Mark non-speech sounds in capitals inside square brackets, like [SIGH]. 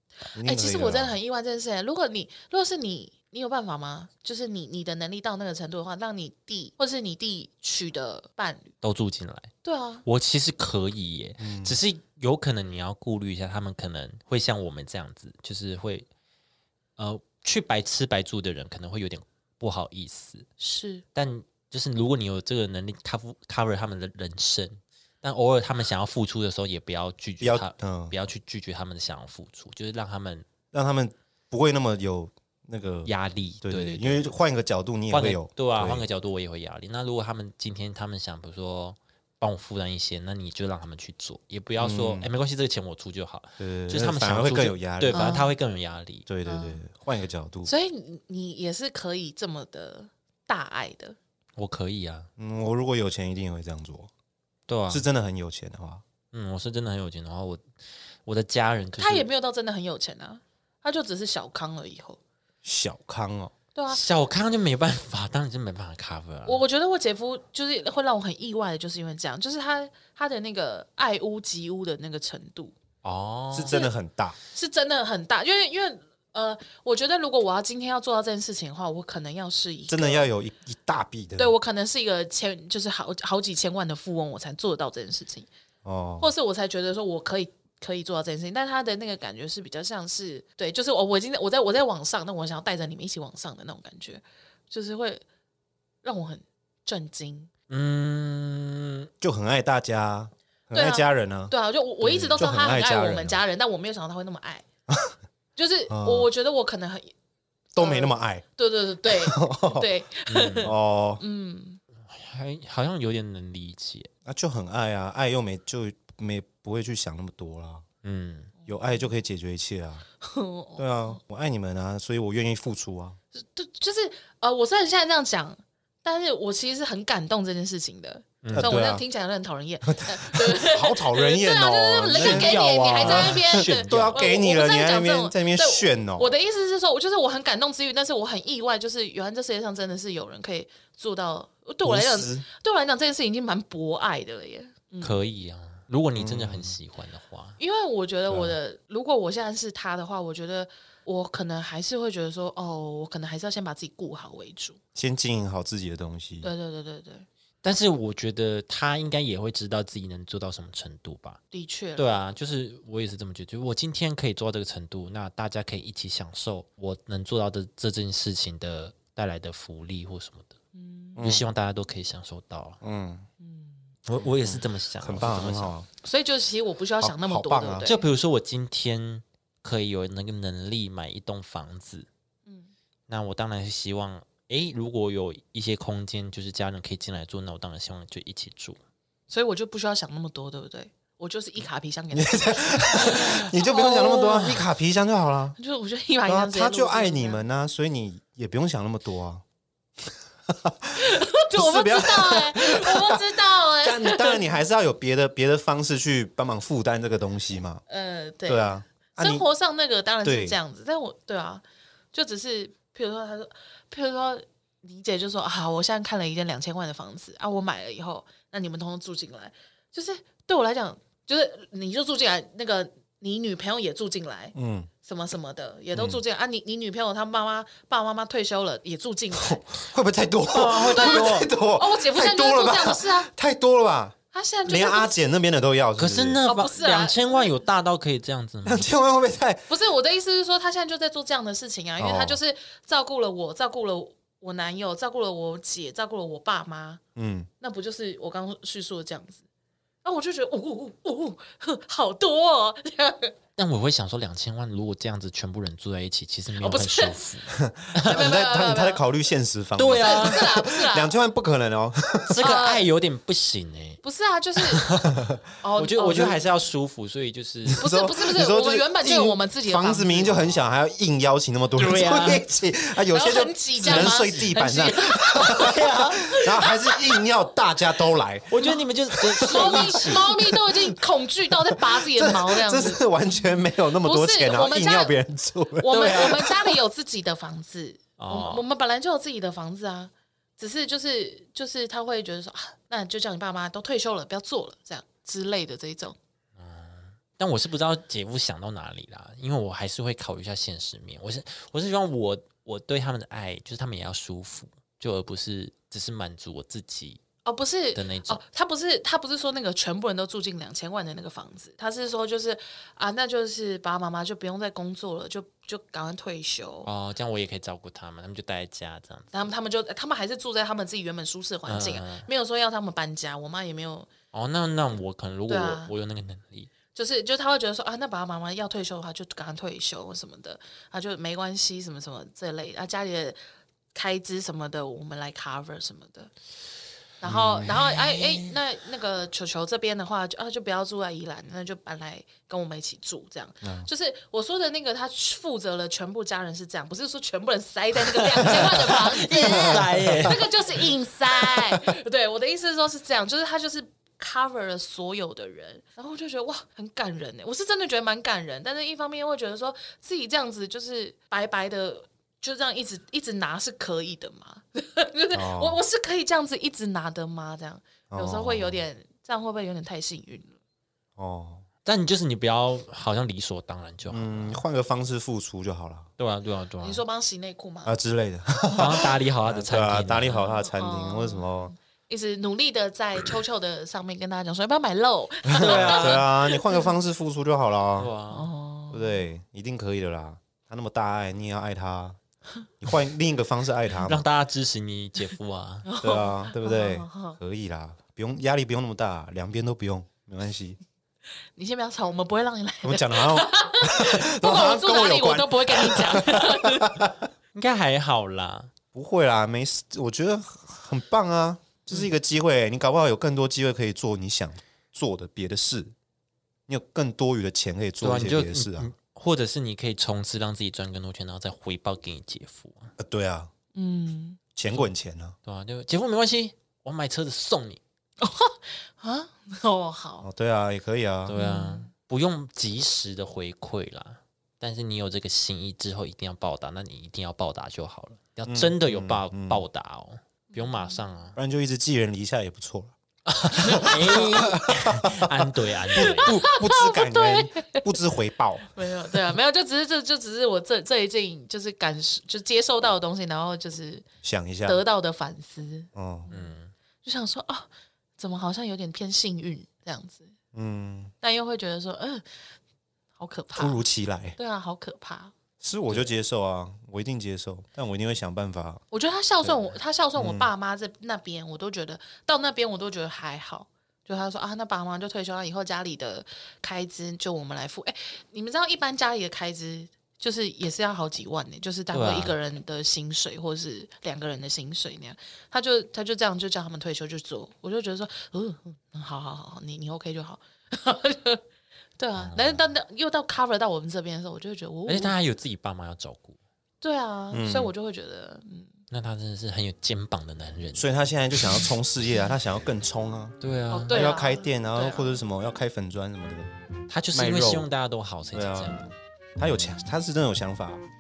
一定哎、可以其实我真的啦很意外这件事。欸如果你如果是你，你有办法吗？就是你你的能力到那个程度的话，让你弟或是你弟娶的伴侣，都住进来，对啊，我其实可以耶，嗯只是有可能你要顾虑一下，他们可能会像我们这样子，就是会呃去白吃白住的人，可能会有点不好意思。是但就是如果你有这个能力 cover cover 他们的人生，但偶尔他们想要付出的时候，也不要拒不绝要他，嗯不，要去拒绝他们想要付出，就是让他们让他们不会那么有那个压力。对对对，因为换一个角度你也换会个有对啊，换个角度我也会压力。那如果他们今天他们想，比如说帮我负担一些，那你就让他们去做，也不要嗯说哎、诶没关系，这个钱我出就好。对，就是他们反而想要会出更就有压力对，。嗯反正他会更有压力。对对对，对换一个角度，所以你你也是可以这么的大爱的，我可以啊，嗯，我如果有钱一定会这样做，对啊，是真的很有钱的话，嗯，我是真的很有钱的话，我我的家人可是他也没有到真的很有钱啊，他就只是小康而已吼。小康哦，对啊，小康就没办法，当然就没办法 cover 啊。我我觉得我姐夫就是会让我很意外的，就是因为这样，就是他他的那个爱屋及乌的那个程度哦，是真的很大，是真的很大，因为因为呃，我觉得如果我要今天要做到这件事情的话，我可能要是一个真的要有一一大笔的，对我可能是一个千就是好好几千万的富翁，我才做得到这件事情，哦，或是我才觉得说我可以。可以做到这件事情，但他的那个感觉是比较像是对，就是我我已经在我在我在往上，那我想要带着你们一起往上的那种感觉，就是会让我很震惊。嗯，就很爱大家，很对爱啊家人啊，对啊，就我我一直都知道就很他爱很家爱我人们啊家人，但我没有想到他会那么 [LAUGHS] 爱。就是啊我我觉得我可能很都没那么爱对对对对 [LAUGHS] 对，哦，嗯，还好像有点能理解。那就很爱啊，爱又没就没不会去想那么多啦，嗯，有爱就可以解决一 [LAUGHS] 切啊，对哦啊，我爱你们啊，所以我愿意付出啊，就就是呃，我虽然现在这样讲，但是我其实是很感动这件事情的。虽然我对这啊样听起来有点讨 [LAUGHS] 人厌，呃对对好讨人厌对啊，哦就，是人家给炫你，耀你啊还在那 [LAUGHS] 边炫耀对都要我给你我了，不你是还在那讲这边种在那边对我炫哦，我的意思是说，我就是我很感动之余，但是我很意外，就是原来这世界上真的是有人可以做到。对我来讲无私，对我来讲这件事情已经蛮博爱的了耶。可以啊。如果你真嗯的很喜欢的话，因为我觉得我的，啊如果我现在是他的话，我觉得我可能还是会觉得说，哦，我可能还是要先把自己顾好为主。先经营好自己的东西，对对对对对，但是我觉得他应该也会知道自己能做到什么程度吧。的确，对啊，就是我也是这么觉得。就是我今天可以做到这个程度，那大家可以一起享受我能做到的这件事情的带来的福利或什么的。嗯，就希望大家都可以享受到啊。嗯嗯，我我也是这么想，很棒，我是这很哦么想好啊，所以就其实我不需要想那么多，好好对棒啊不对？就比如说，我今天可以有那个能力买一栋房子，嗯那我当然是希望，诶，如果有一些空间，就是家人可以进来住，那我当然希望就一起住。所以我就不需要想那么多，对不对？我就是一卡皮箱给 [LAUGHS] 他，你就不用想那么多，啊，一卡皮箱就好了。就是我就一哦卡皮对啊，箱直接他就录进去 [LAUGHS] 爱你，们呐、啊所以你也不用想那么多啊。这样我不不是不知要道 [LAUGHS] 哎，我不知道 [LAUGHS] 哎，但当然，你还是要有别的别的方式去帮忙负担这个东西嘛。呃，对对，啊，啊生你活上那个当然对是这样子，但我对啊，就只是譬如说，他说，譬如说，李姐就说啊，我现在看了一间两千万的房子啊，我买了以后，那你们通通住进来，就是对我来讲，就是你就住进来，那个你女朋友也住进来，嗯，什么什么的也都住进来、啊，你你女朋友她妈妈爸爸妈妈退休了也住 [LAUGHS] 进来，会不会太多？会不会太多？哦，我姐夫太现在就是做多了这样的吧？事啊，太多了吧？他现在就是连阿简那边的都要。可是是嗯不是，那哦房不是啊两千万有大到可以这样子吗 [LAUGHS] 两？ [LAUGHS] 千万会不会太？不是我的意思是说，他现在就在做这样的事情啊，因为哦他就是照顾了我，照顾了我男友，照顾了我姐，照顾了我爸妈，嗯，那不就是我刚刚叙述的这样子？那、我就觉得，呜呜呜呜，呜哼好多哦，但我会想说，两千万如果这样子全部人住在一起，其实没有哦不很是舒服。没 [LAUGHS] 有没有你没在有没他有他在没有，考虑现实方面。对啊不，是啦不是两啦，千万不可能哦。这个爱有点不行哎。不是啊， [LAUGHS] 就是，哦，我觉得我觉得还是是要舒服，所以就是 [LAUGHS] 不是不是不你是，我说就们是原本就有硬我们自己的房子子，明明就很小，还要硬邀请那么多人对啊住一起啊，有然后些就很挤只这样能吗睡地板很挤上， [LAUGHS] 然后还是硬要大家都来。我觉得你们就就猫睡咪一起。猫咪都已经恐惧到在拔自己的毛这样这子。是完全没有那么多不钱，是然后我们硬家要别人住。我们、对啊我们家里有自己的房子，哦我们我们本来就有自己的房子啊，只是就是就是他会觉得说啊，那就叫你爸妈都退休了，不要做了这样之类的这一种。但我是不知道姐夫想到哪里啦，因为我还是会考虑一下现实面。我是我是希望我我对他们的爱，就是他们也要舒服，就而不是只是满足我自己哦，不是的那种哦，他不是他不是说那个全部人都住进两千万的那个房子，他是说就是啊，那就是爸爸妈妈就不用再工作了，就就赶快退休。哦，这样我也可以照顾他们，他们就待在家这样子。然后他们就他们还是住在他们自己原本舒适的环境啊，没有说要他们搬家。我妈也没有，哦，那那我可能如果我、对啊我有那个能力，就是就他会觉得说啊，那爸爸妈妈要退休的话，就赶快退休什么的，啊就没关系什么什么这类的，啊家里的开支什么的我们来 cover 什么的。然后，然后，哎哎，那那个球球这边的话，就啊就不要住在宜兰，那就搬来跟我们一起住，这样。就是我说的那个，他负责了全部家人是这样，不是说全部人塞在那个两千万的房子，塞耶 [LAUGHS] 那个就是硬塞。对，我的意思是说，是这样，就是他就是 cover 了所有的人，然后我就觉得哇，很感人欸呢。我是真的觉得蛮感人，但是一方面又会觉得说自己这样子就是白白的。就这样一直一直拿是可以的吗？ [LAUGHS] 就是哦我我是可以这样子一直拿的吗？这样有时候会有哦点，这样会不会有点太幸运了？哦，但你就是你不要好像理所当然就好，嗯，换个方式付出就好了对啊对啊对啊。你说帮洗内裤吗？哦啊之类的，帮他打理好他的餐对厅、 [LAUGHS] 啊，打理好他的餐哦厅或者什么，一直努力的在秋秋的上面跟大家讲说要不要买肉 [LAUGHS] 对啊，对啊，你换个方式付出就好了，对啊，哦对，不对？一定可以的啦。他那么大爱，你也要爱他，你换另一个方式爱他 [LAUGHS] 让嘛，大家支持你姐夫 [LAUGHS] 啊。对啊，对不对好好好？可以啦，不用压力，不用那么大，两边都不用，没关系。你先不要吵，我们不会让你 [LAUGHS] 来我们讲的 [LAUGHS] 好像不管好我像住啊跟哪我里，有我关都，不会跟你讲。 [LAUGHS] 应该还好啦，不会啦，没事，我觉得很棒啊，这是一个机嗯会，你搞不好有更多机会可以做你想做的别的事，你有更多余的钱可以对做啊，一你些就别的事啊嗯你，或者是你可以从此让自己赚更多钱，然后再回报给你姐夫啊，呃对啊，嗯钱滚钱啊，对啊，就姐夫没关系，我买车子送你，啊， [LAUGHS] 哦好，哦，对啊，也可以啊，对啊，不用及时的回馈啦，但是你有这个心意之后一定要报答，那你一定要报答就好了，要真的有报、嗯嗯报答哦，不用马上 [LAUGHS] 啊，不然就一直寄人篱下也不错 [LAUGHS] 啦哎， [LAUGHS] 安对安对，不啊不知 [LAUGHS] 感恩，不知回报，没有对啊，没有，就只是这就只是我这这一件就是感受就接受到的东西，然后就是想一下，得嗯到的反思，哦，就想说啊，怎么好像有点偏幸运这样子，嗯，但又会觉得说，嗯、好可怕突，如其来，对啊，好可怕。是我就接受啊，我一定接受，但我一定会想办法，我觉得他孝顺我，他孝顺我爸妈这那边，我都觉得到那边我都觉得还好。就他说啊，那爸妈就退休了，以后家里的开支就我们来付。哎，你们知道一般家里的开支就是也是要好几万呢、就是大对概啊一个人的薪水或者是两个人的薪水那样。他就他就这样就叫他们退休就走，我就觉得说，嗯，嗯好好好，你你 OK 就好。 [LAUGHS] 对啊，但是到到又到 cover 到我们这边的时候，我就会觉得，我、哦而且他还有自己爸妈要照顾，对啊，所以我就会觉得，嗯，那他真的是很有肩膀的男人。所以他现在就想要冲事业啊，他想要更冲啊，对啊，哦对他啊要开店啊，对啊或者是什么要开粉砖什么的，他就是因卖为肉希望大家都好才对是这样。啊，他有想，他是真的有想法，